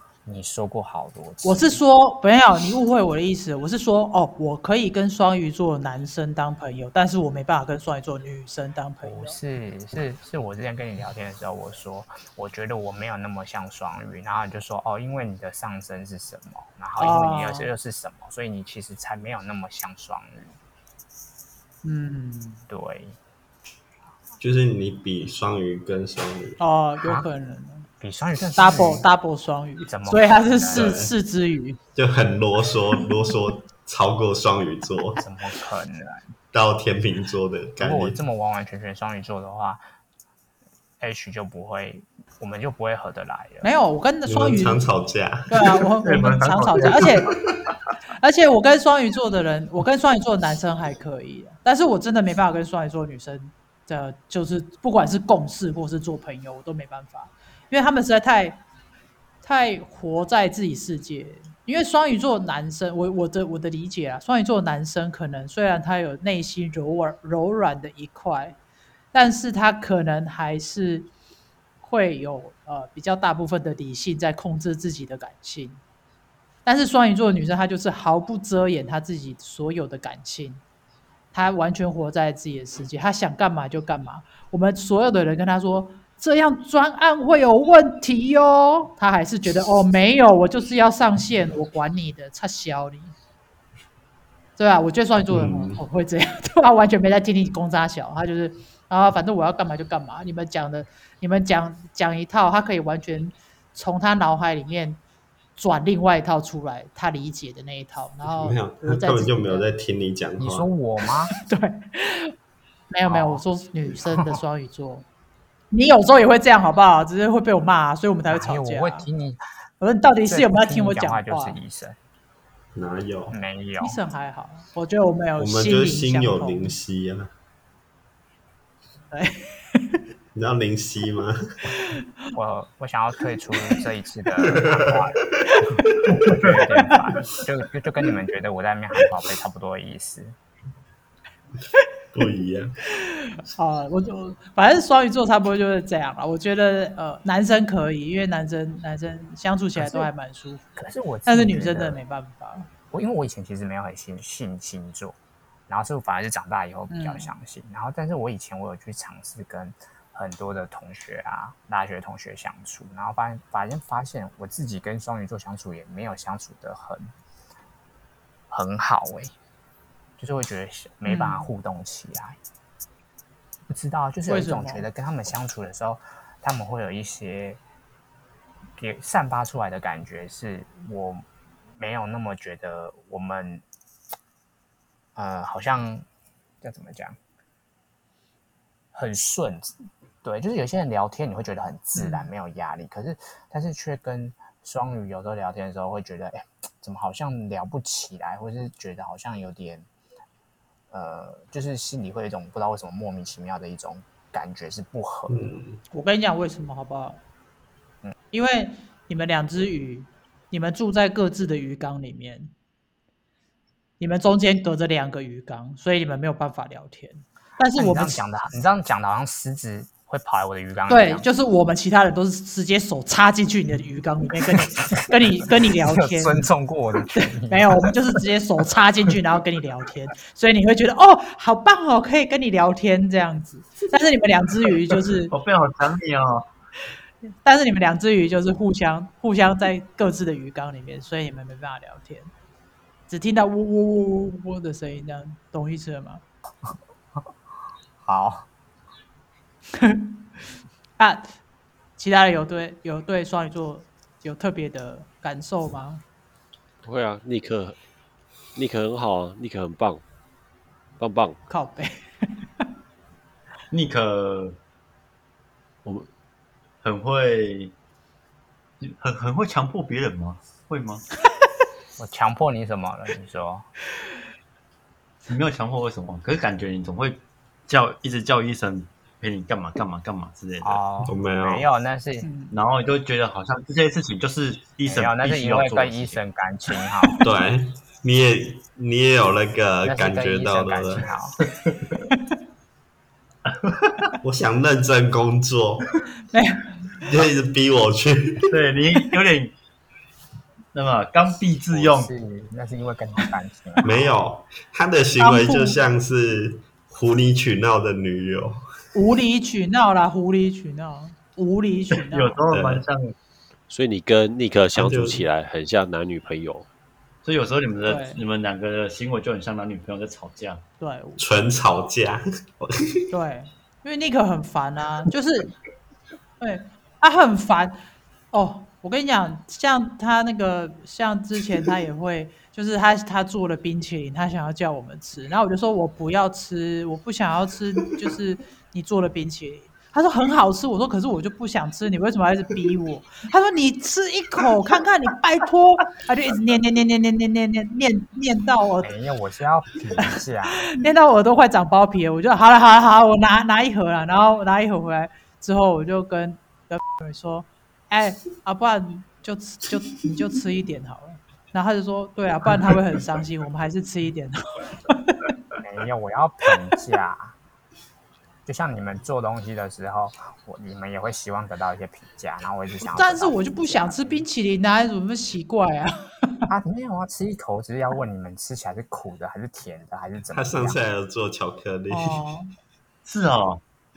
你说过好多次，我是说，没有，你误会我的意思。我是说，哦，我可以跟双鱼座男生当朋友，但是我没办法跟双鱼座女生当朋友不。哦是，是是我之前跟你聊天的时候，我说我觉得我没有那么像双鱼，然后你就说哦，因为你的上升是什么，然后因为你又是哦又是什么，所以你其实才没有那么像双鱼。嗯，对，就是你比双鱼跟双鱼，哦，有可能哦比双鱼更双鱼 double double 双鱼啊怎，么所以它可是能四四只鱼。就很啰嗦，啰嗦超过双鱼座怎么可能？啊到天秤座的概如果我这念。么完完全全双鱼座的话，H 就不会，我们就不会合得来了。没有，我跟你双们鱼常吵架，对 啊，我我对们蛮常常吵吵架，架而且而且我跟双鱼座的人，我跟双鱼座的男生还可以，啊但是我真的没办法跟双鱼座的女生的，就是不管是共事或是做朋友，我都没办法，因为他们实在太太活在自己世界。因为双鱼座男生，我我的我的理解啊，双鱼座男生可能虽然他有内心柔软柔软的一块，但是他可能还是会有呃比较大部分的理性在控制自己的感性，但是双鱼座的女生她就是毫不遮掩她自己所有的感性，她完全活在自己的世界，她想干嘛就干嘛。我们所有的人跟她说这样专案会有问题哟、她还是觉得哦没有，我就是要上线，我管你的，差小你。对啊，我觉得双鱼座的人嗯很会这样， 对吧、完全没在听你公扎小，他就是啊，反正我要干嘛就干嘛。你们讲的，你们讲讲一套，他可以完全从他脑海里面转另外一套出来，他理解的那一套，然后没有，我他再根本自己就没有的在听你讲你说话。我吗？没有没有，哦我说女生的双鱼座，你有时候也会这样好不好？只是会被我骂、所以 我们才会哪吵有架我。会听你，我说你到底是有没有在你我讲讲话？就是医生，哪有？没有医。生还好，我觉得我们有我们就是哦心心灵有相通灵犀啊。对， 你知道灵犀吗？ 我我想要退出这一次的谈话，我觉得有点烦，就就就跟你们觉得我在那边喊宝贝差不多的意思。不一样。啊，我就反正双鱼座差不多就是这样了。我觉得呃，男生可以，因为男生男生相处起来都还蛮舒服，可是我自己但是女生真觉的得没办法。我因为我以前其实没有很信信星座，然后是反而是长大以后比嗯较相信。然后，但是我以前我有去尝试跟很多的同学啊，大学同学相处，然后发现发现发现我自己跟双鱼座相处也没有相处的很很好哎、就是会觉得没办法嗯互动起来。不知道，就是有为一什种么觉得跟他们相处的时候，他们会有一些给散发出来的感觉，是我没有那么觉得我们，呃，好像要怎么讲，很顺，对，就是有些人聊天你会觉得很自然，嗯没有压力，可是但是却跟双鱼有时候聊天的时候会觉得，哎、怎么好像聊不起来，或是觉得好像有点，呃，就是心里会有一种不知道为什么莫名其妙的一种感觉是不合。嗯，我跟你讲为什么好不好？嗯因为你们两只鱼，你们住在各自的鱼缸里面，你们中间隔着两个鱼缸，所以你们没有办法聊天。但是那你我这们样讲的，你这样讲的好像狮子会跑来我的鱼缸里一对，样。就是我们其他人都是直接手插进去你的鱼缸里面， 跟你跟你跟你聊你 有天，尊重过我的权益。没有，我们就是直接手插进去，然后跟你聊天，所以你会觉得哦，好棒哦，可以跟你聊天这样子。但是你们两只鱼就是，宝贝好想你哦。但是你们两只鱼就是互相互相在各自的鱼缸里面，所以你们没办法聊天，只听到呜呜呜呜呜的声音，这样懂意思了吗？好，啊，其他人有对有对双鱼座有特别的感受吗？不会啊，尼克，尼克很好啊，尼克很棒，棒棒。靠背，尼克我们很会，很很会强迫别人吗？会吗？我强迫你什么了？你说你没有强迫为什么？可是感觉你总会叫一直叫医生陪你干嘛干嘛干嘛之类的，哦，我没有没有，那是 嗯，然后你就觉得好像这些事情就是没医生有，那必是须因要为做的跟事医情。生感情 好，对，你也你也有那个那是感跟觉医到生对感不对 情？好。我想认真工作， 没有，就一直逼我去。对你有点，那么刚愎自用不，是，那是因为跟他感情好。没有，他的行为就像是无理取闹的女友。无理取闹啦，无理取闹，无理取闹有。时候蛮像，所以你跟尼克相那处就起来很像男女朋友，所以有时候你们的对你们两个的行为就很像男女朋友在吵架。对纯吵架，对，因为 Nick 很烦啊，就是对他很烦哦。我跟你讲，像他那个，像之前他也会，就是他他做了冰淇淋，他想要叫我们吃，然后我就说我不要吃，我不想要吃，就是你做的冰淇淋。他说很好吃，我说可是我就不想吃，你为什么要一直逼我？他说你吃一口看看，你拜托，他就一直念念念念念念念念念念到我没有，我是要评价。念到我都快长包皮了，我就好了好了好了，我拿拿一盒了，然后拿一盒回来之后，我就跟跟 说，哎、啊，不然就吃就你就吃一点好了。然后他就说，对啊，不然他会很伤心，我们还是吃一点 好了。没有，我要评价。就像你们做东西的时候，我你们也会希望得到一些评价，然后我一直想要得到但评价。是我就不想吃冰淇淋啊，有什么奇怪啊？啊，没有啊，吃一口，只是要问你们吃起来是苦的还是甜的还是怎么他上样次。还有做巧克力，哦，是哦，